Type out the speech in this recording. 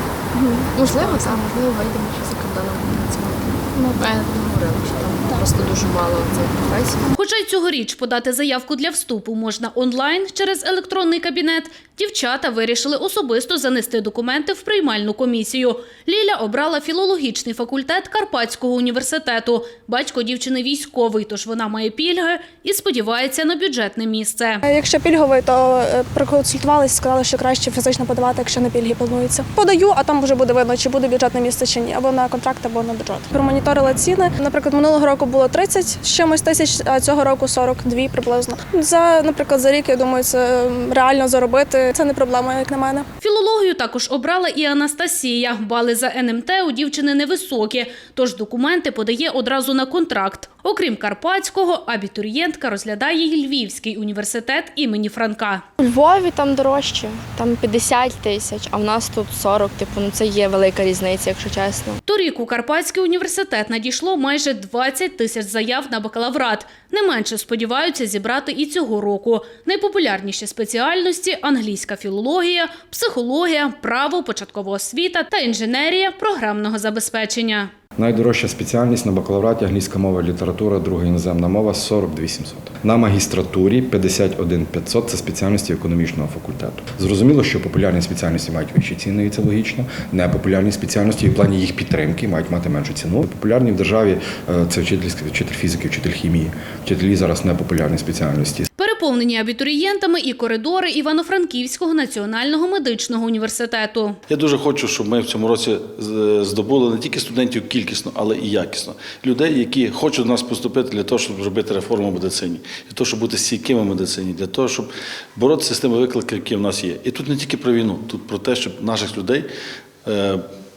Можливо, це можливо вийдемо ще за кордоном працювати. Ну, я просто дуже мало цих професій. Хоча й цьогоріч подати заявку для вступу можна онлайн через електронний кабінет, дівчата вирішили особисто занести документи в приймальну комісію. Ліля обрала філологічний факультет Карпатського університету. Батько дівчини військовий, тож вона має пільги і сподівається на бюджетне місце. Е, Якщо пільговий, то е, проконсультувалися, сказали, що краще фізично подавати, якщо на пільги планується. Подаю, а там вже буде видно, чи буде бюджетне місце чи ні, або на контракт, або на бюджет. Промоніторила ціни. Наприклад, минулого року було 30 з чимось тисяч, а цього року 42 приблизно. За, наприклад, за рік, я думаю, це реально заробити. Це не проблема, як на мене. Філологію також обрала і Анастасія. Бали за НМТ у дівчини невисокі, тож документи подає одразу на контракт. Окрім Карпатського, абітурієнтка розглядає й Львівський університет імені Франка. У Львові там дорожче, там 50 тисяч, а в нас тут 40, типу, ну це є велика різниця, якщо чесно. Торік у Карпатський університет надійшло майже 20 тисяч заяв на бакалаврат. Не менше сподіваються зібрати і цього року. Найпопулярніші спеціальності – англійська філологія, психологія, право, початкова освіта та інженерія програмного забезпечення. Найдорожча спеціальність на бакалавраті англійська мова і література, друга іноземна мова 42 700. На магістратурі 51 500 – це спеціальності економічного факультету. Зрозуміло, що популярні спеціальності мають вищі ціни, і це логічно. Непопулярні спеціальності в плані їх підтримки мають мати меншу ціну. Популярні в державі е, це вчительська, вчитель фізики, вчитель хімії. Вчителі зараз непопулярні спеціальності. Переповнені абітурієнтами і коридори Івано-Франківського національного медичного університету. Я дуже хочу, щоб ми в цьому році здобули не тільки студентів кількісно, але і якісно. Людей, які хочуть до нас поступити для того, щоб зробити реформу в медицині, для того, щоб бути стійкими в медицині, для того, щоб боротися з тими викликами, які в нас є. І тут не тільки про війну, тут про те, щоб наших людей. е,